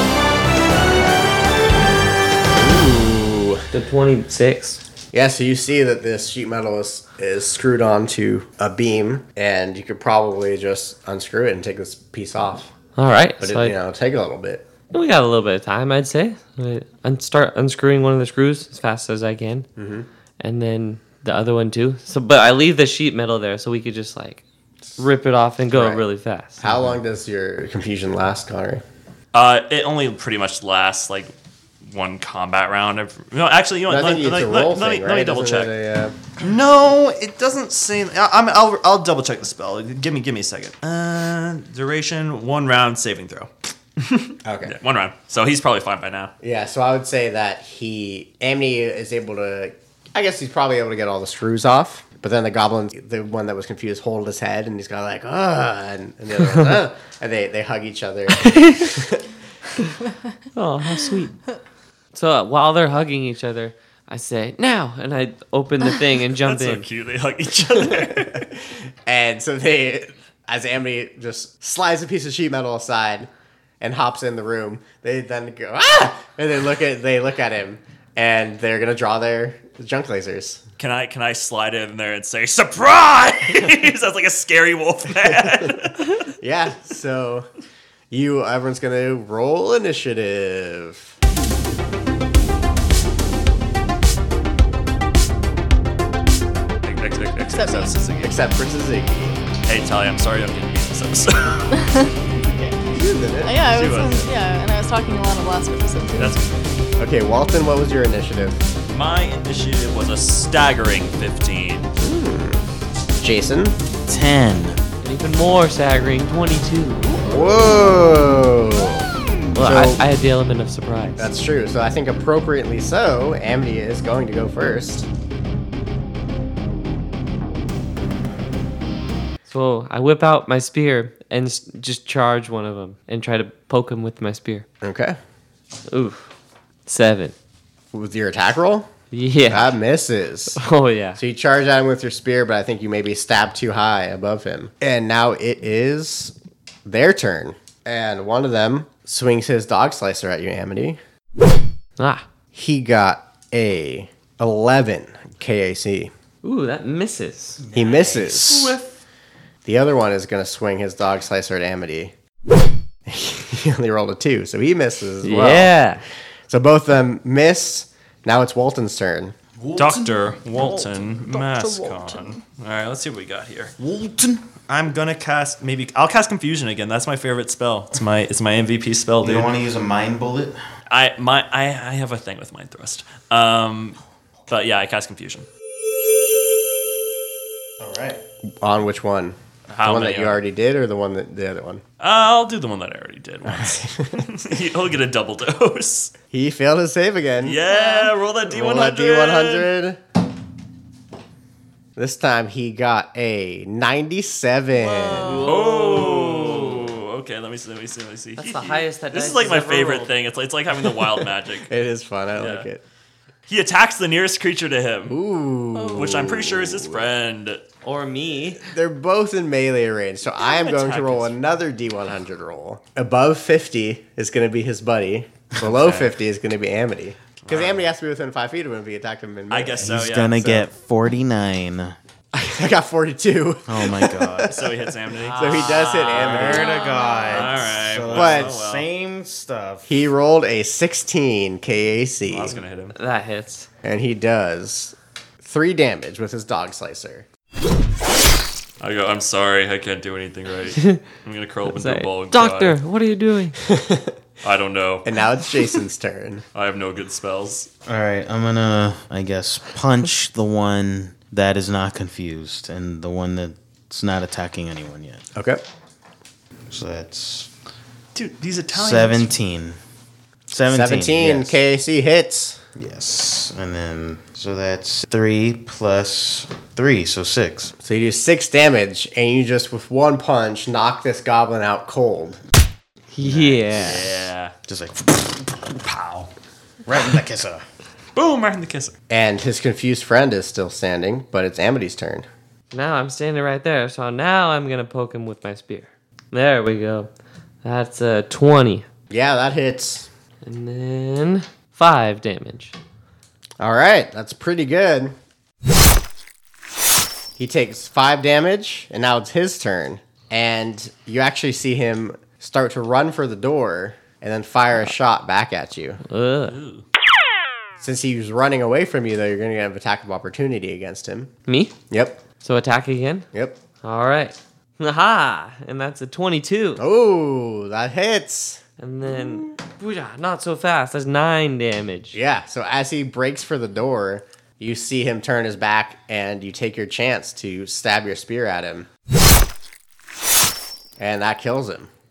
Ooh. The twenty-six. Yeah, so you see that this sheet metal is, is screwed onto a beam, and you could probably just unscrew it and take this piece off. All right. But so it, I- you know, it'll take a little bit. We got a little bit of time, I'd say. I un- start unscrewing one of the screws as fast as I can, Mm-hmm. and then the other one too. So, but I leave the sheet metal there so we could just like rip it off and go Right. really fast. How long does your confusion last, Connor? Uh, it only pretty much lasts like one combat round. Of, no, actually, you know what? Let, let- let- let me, let me double check. No, it doesn't say. I, I'm, I'll, I'll double check the spell. Give me, give me a second. Uh, duration one round saving throw. uh, okay. Yeah, one round. So he's probably fine by now. Yeah, so I would say that he Amity is able to. I guess he's probably able to get all the screws off, but then the goblin, the one that was confused, hold his head, and he's kind of like, ah, and, and the other one, ah, and they they hug each other. Oh, how sweet! so uh, while they're hugging each other, I say now, and I open the thing and jump That's so in. cute. They hug each other. And so they, as Amity just slides a piece of sheet metal aside and hops in the room, they then go ah, and they look at they look at him, and they're gonna draw their junk lasers. Can I can I slide in there and say surprise? That's like a scary wolf man. Yeah, so you everyone's gonna roll initiative. Except me. Except for Suzuki. hey Tali, I'm sorry I'm getting beat this episode. You did it. Oh, Yeah, I She was, was. in- yeah, and I was talking a lot of last episode too. That's Okay, Walton, what was your initiative? my initiative was a staggering 15. Jason, Ten. An even more staggering 22. Whoa. Well, So- I, I had the element of surprise. That's true. So I think appropriately so, Amity is going to go first. so I whip out my spear and s- just charge one of them and try to poke him with my spear. Okay. Oof. Seven. With your attack roll, Yeah. that misses. oh, yeah. So you charge at him with your spear, but I think you maybe stabbed too high above him. And now it is their turn. And one of them swings his dog slicer at you, Amity. Ah. He got a 11 KAC. Ooh, that misses. He misses. The other one is going to swing his dog slicer at Amity. he only rolled a 2, so he misses as well. Yeah. So both of them miss. Now it's Walton's turn. Dr. Walton Mascon. All right, let's see what we got here. Walton. I'm gonna cast maybe I'll cast confusion again. That's my favorite spell. It's my it's my MVP spell, You dude. don't want to use a mind bullet? I my I, I have a thing with mind thrust. Um, but yeah, I cast confusion. All right. On which one? How the one many that you are- already did, or the one that the other one? I'll do the one that I already did once. He'll get a double dose. He failed his save again. Yeah, roll that D100. Roll that D100. This time he got a 97. Oh. Okay, let me see. Let me see. Let me see. That's the highest that This is dice like has my ever favorite rolled. thing. It's like, it's like having the wild magic. It is fun. I Yeah. like it. He attacks the nearest creature to him, Ooh. which I'm pretty sure is his friend. Or me. They're both in melee range, so I am going to attack roll is- another D100 roll. Above 50 is going to be his buddy. Below 50 is going to be Amity. Because Amity has to be within five feet of him if he attacked him in melee. I guess so. He's yeah. gonna so, get 49. I got 42. Oh my god. So he hits Amity. So he does hit Swear Amity. to God. All right, So well, it's oh, the well. same stuff. He rolled a 16 I was KAC, gonna hit him. That hits. and he does three damage with his dog slicer. I go. I'm sorry. I can't do anything right. I'm gonna curl up into Say, a ball and Doctor, what are you doing? Cry. I don't know. And now it's Jason's turn. I have no good spells. All right, I'm gonna, I guess, punch the one that is not confused and the one that's not attacking anyone yet. Okay. So that's Dude, these Italians. 17. 17. 17 yes. KAC hits. Yes. And then, so that's 3 plus 3, so 6. So you do six damage, and you just, with one punch, knock this goblin out cold. Yeah. Yeah. Just like, pow. Right in the kisser. Boom! Right in the kisser. And his confused friend is still standing, but it's Amity's turn. Now I'm standing right there, so now I'm gonna poke him with my spear. There we go. That's a 20. Yeah, that hits. And then 5 damage. All right, that's pretty good. He takes five damage, and now it's his turn. And you actually see him start to run for the door and then fire a shot back at you. Ugh. Since he was running away from you, though, you're going to get an attack of opportunity against him. Me? Yep, So attack again? yep. Alright. Aha! And that's a 22. Oh, that hits. And then, booyah, not so fast. That's 9 damage. Yeah, so as he breaks for the door, you see him turn his back and you take your chance to stab your spear at him. And that kills him.